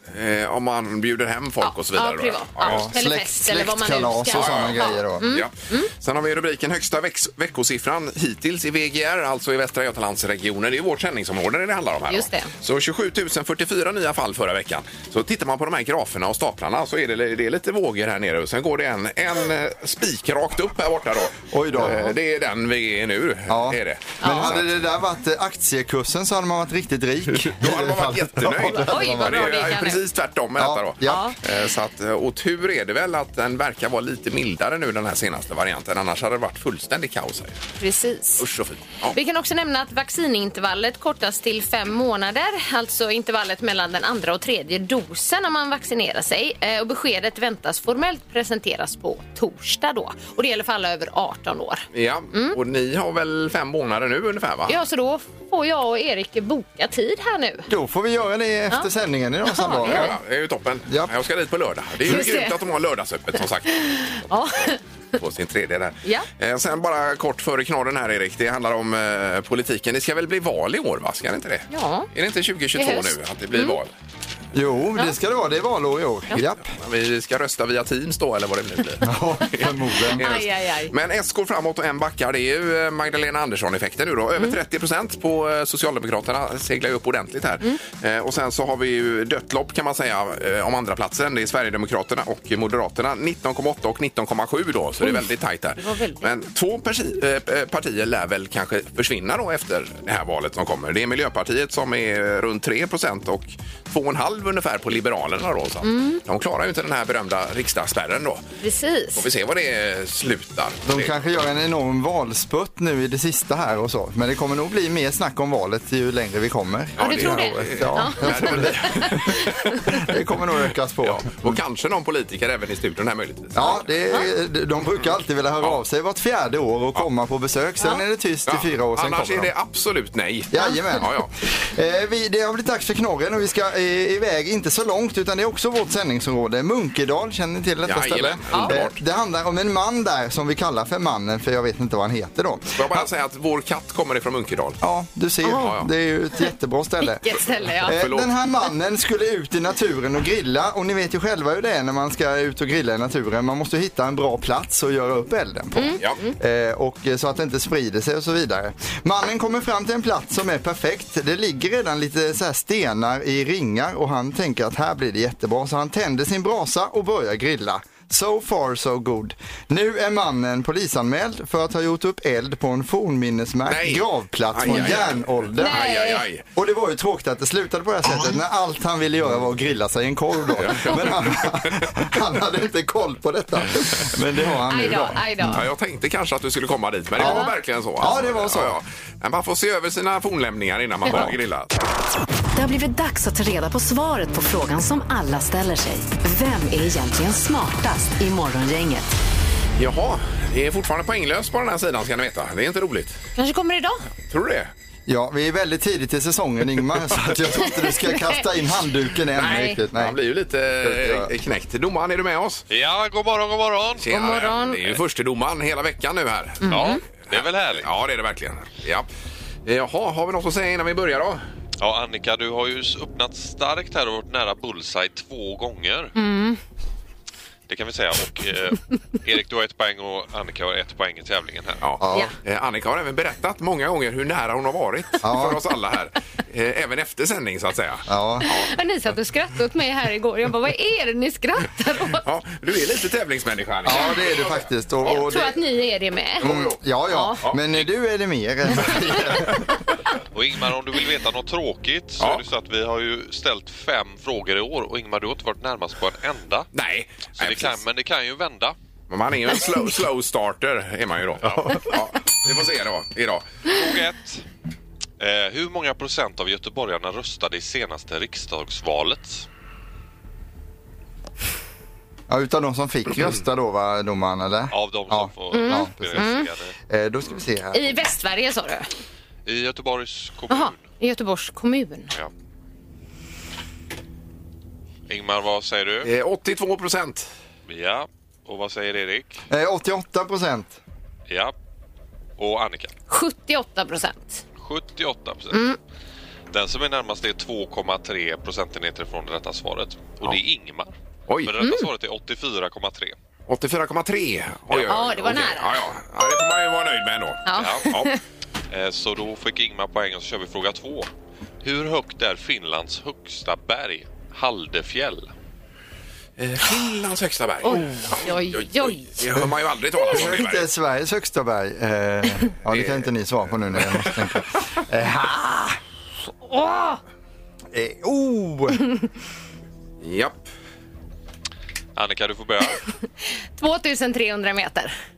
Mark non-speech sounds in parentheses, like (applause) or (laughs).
Eh, om man bjuder hem folk och så vidare. ja, då, privat. Ja, Ja, eller fest eller vad man nu släktkalas ska. Mm. och sådana Ja. grejer. Då. Ja. Sen har vi rubriken högsta vex- veckosiffran hittills i VGR, alltså i Västra Götalandsregionen. Det är ju vårt sändningsområde det handlar om. Här, Just va? det. Så 27 044 nya fall förra veckan. Så tittar man på de här graferna och staplarna så är det, det är lite vågor här nere. Och Sen går det en, en eh, spik rakt upp här borta då. Oj då. Eh, Det är den vi är nu. Ja. Är det. Men hade det där varit eh, aktiekursen så hade man varit riktigt rik. (laughs) Då hade man (laughs) (laughs) varit jättenöjd. Oj, vad bra det det är ju kan precis tvärtom med Ja, detta då. ja. Eh, Så att, eh, och tur är det väl att den verkar vara lite mildare nu den här senaste varianten. Annars hade det varit fullständigt kaos här. Precis. Usch och fy. Ja. Vi kan också nämna att vaccinintervallet kortas till fem månader, alltså intervallet mellan den andra och tredje dosen när man vaccinerar sig. Eh, Och beskedet väntas formellt presenteras på torsdag då. Och det gäller för alla över 18 år. Ja, och ni har väl fem månader nu ungefär va? Mm. Ja, så då får jag och Erik boka tid här nu. Då får vi göra det efter Ja. sändningen idag, Ja, Sandra. det gör Ja, det är ju toppen. Ja. Jag ska dit på lördag. Det är ju Just det. grymt att de har lördagsöppet som (laughs) sagt. Ja. På sin tredje där. Ja. Eh, Sen bara kort före knorren här Erik. Det handlar om eh, politiken. Det ska väl bli val i år va? Ska det inte det? Ja. Är det inte 2022 I höst. nu att det blir val? Jo, det ska det vara. Det är valår i år. Japp. Vi ska rösta via Teams då eller vad det nu blir. Ja, förmodligen. Aj, aj, aj. Men S går framåt och en backar. Det är ju eh, Magdalena Andersson-effekten nu då. Över Mm. 30 procent på eh, Socialdemokraterna seglar ju upp ordentligt här. Mm. Eh, Och sen så har vi ju dött lopp kan man säga eh, om andra platsen. Det är Sverigedemokraterna och Moderaterna. 19,8 och 19,7 då, så det är väldigt tajt där. var väldigt. Men två persi- eh, eh, partier lär väl kanske försvinna då efter det här valet som kommer. Det är Miljöpartiet som är runt 3 procent och 2,5 ungefär på Liberalerna då. Så att Mm. De klarar ju inte den här berömda riksdagsspärren då. Får Precis. vi se var det slutar. De Det- kanske gör en enorm valsputt nu i det sista här och så. Men det kommer nog bli mer snack om valet ju längre vi kommer. Ja, du tror här det? året. (laughs) Ja, Ja, det blir- det kommer nog ökas (laughs) på. ja. Och kanske någon politiker även i studion här möjligtvis. Ja, det, de brukar alltid vilja höra av sig vart fjärde år och komma på besök. Sen är det tyst i Ja, fyra år, sen Annars kommer är de. det absolut nej. Jajamän. Ja, ja. Eh, vi, det har blivit dags för knorren och vi ska eh, iväg, inte så långt utan det är också vårt sändningsområde. Munkedal, känner ni till detta ställe? Jajamän, underbart. Eh, det handlar om en man där som vi kallar för mannen för jag vet inte vad han heter då. Får jag bara säga att vår katt kommer ifrån Munkedal. Ja, du ser. Ja, ja. Det är ju ett (laughs) jättebra ställe. Vilket ställe, ja. Eh, Förlåt. Den här mannen skulle ut i naturen och grilla och ni vet ju själva hur det är när man ska ut och grilla i naturen. Man måste hitta en bra plats att göra upp elden på. Ja. Eh, och eh, så att det inte sprider sig och så vidare. Mannen kommer fram till en plats som är perfekt. Det ligger redan lite så här stenar i ringar och han tänker att här blir det jättebra. Så han tänder sin brasa och börjar grilla. So far so good. Nu är mannen polisanmäld för att ha gjort upp eld på en fornminnesmärkt Nej. gravplats Aj, från aj, aj. järnåldern. Aj, aj, aj. Och det var ju tråkigt att det slutade på det här sättet när allt han ville göra var att grilla sig en korv då. Men han, (laughs) han hade inte koll på detta. Men det har han nu Aj då, då. aj då. Ja, jag tänkte kanske att du skulle komma dit, men det Ja. var verkligen så. Ja, det var så. Men Man får se över sina fornlämningar innan man börjar grilla. Det har blivit dags att ta reda på svaret på frågan som alla ställer sig. Vem är egentligen smartast i Morgongänget? Jaha, det är fortfarande poänglöst på den här sidan ska ni veta. Det är inte roligt. Kanske kommer idag. Tror du det? Ja, vi är väldigt tidigt i säsongen Ingmar så att jag tror inte du (laughs) ska kasta in handduken än Nej. riktigt. Han blir ju lite eh, knäckt. Domaren, är du med oss? Ja, god morgon, god morgon. Tjenare. God morgon. Det är ju förste domaren hela veckan nu här. Ja, det är väl härligt. Ja, det är det verkligen. Ja. Eh, Jaha, har vi något att säga innan vi börjar då? Ja, Annika, du har ju öppnat starkt här och varit nära bullseye två gånger. Det kan vi säga. Och eh, Erik, du har ett poäng och Annika har ett poäng i tävlingen här. Ja. Ja. Eh, Annika har även berättat många gånger hur nära hon har varit Ja. för oss alla här. eh, även efter sändning så att säga. Ja. Men ni satt och skrattade åt mig här igår. Jag bara, vad är det ni skrattar åt? Ja, du är lite tävlingsmänniska. Annika. ja, det är det faktiskt. Och, Jag och tror det... att ni är det med. Mm, Ja, ja, men eh, du är det mer. (laughs) Och Ingmar, om du vill veta något tråkigt så Ja. är det så att vi har ju ställt fem frågor i år och Ingmar, du har inte varit närmast på en enda. Nej, Så nej det kan, precis. men det kan ju vända. Men man är ju en slow, slow starter är man ju då. Ja. Vi får se då, idag. Fråga ett. Eh, hur många procent av göteborgarna röstade i senaste riksdagsvalet? Ja, utav de som fick rösta då, va, domaren? Eller? Av de som ja. får Mm. Ja, bli precis. berättigade. Eh, Då ska vi se här. I Västsverige sa du? I Göteborgs kommun. Jaha, i Göteborgs kommun. Ja. Ingmar, vad säger du? Eh, 82 procent. Ja. Och vad säger Erik? Eh, 88 procent. Ja. Och Annika? 78 procent. 78 procent. Mm. Den som är närmast är 2,3 procentenheter från det rätta svaret. Och det är Ingmar. Oj. Men det rätta Mm. svaret är 84,3. 84,3. Oj, oj, Ja, oj. det var Okej. nära. Ja, ja. ja, det får man ju vara nöjd med ändå. Ja. (laughs) Ja. Eh, Så då fick Ingmar poäng och så kör vi fråga två. Hur högt är Finlands högsta berg? Haldefjäll. Eh, Finlands högsta berg. Oj, oj, oj. Det hör man ju aldrig talas om. det Det är inte berget. Sveriges högsta berg. Eh, ja, det kan inte ni svara på nu när jag måste tänka. Eh, ha! Eh, oh! Japp. Annika, du (laughs) får börja. 2300 meter.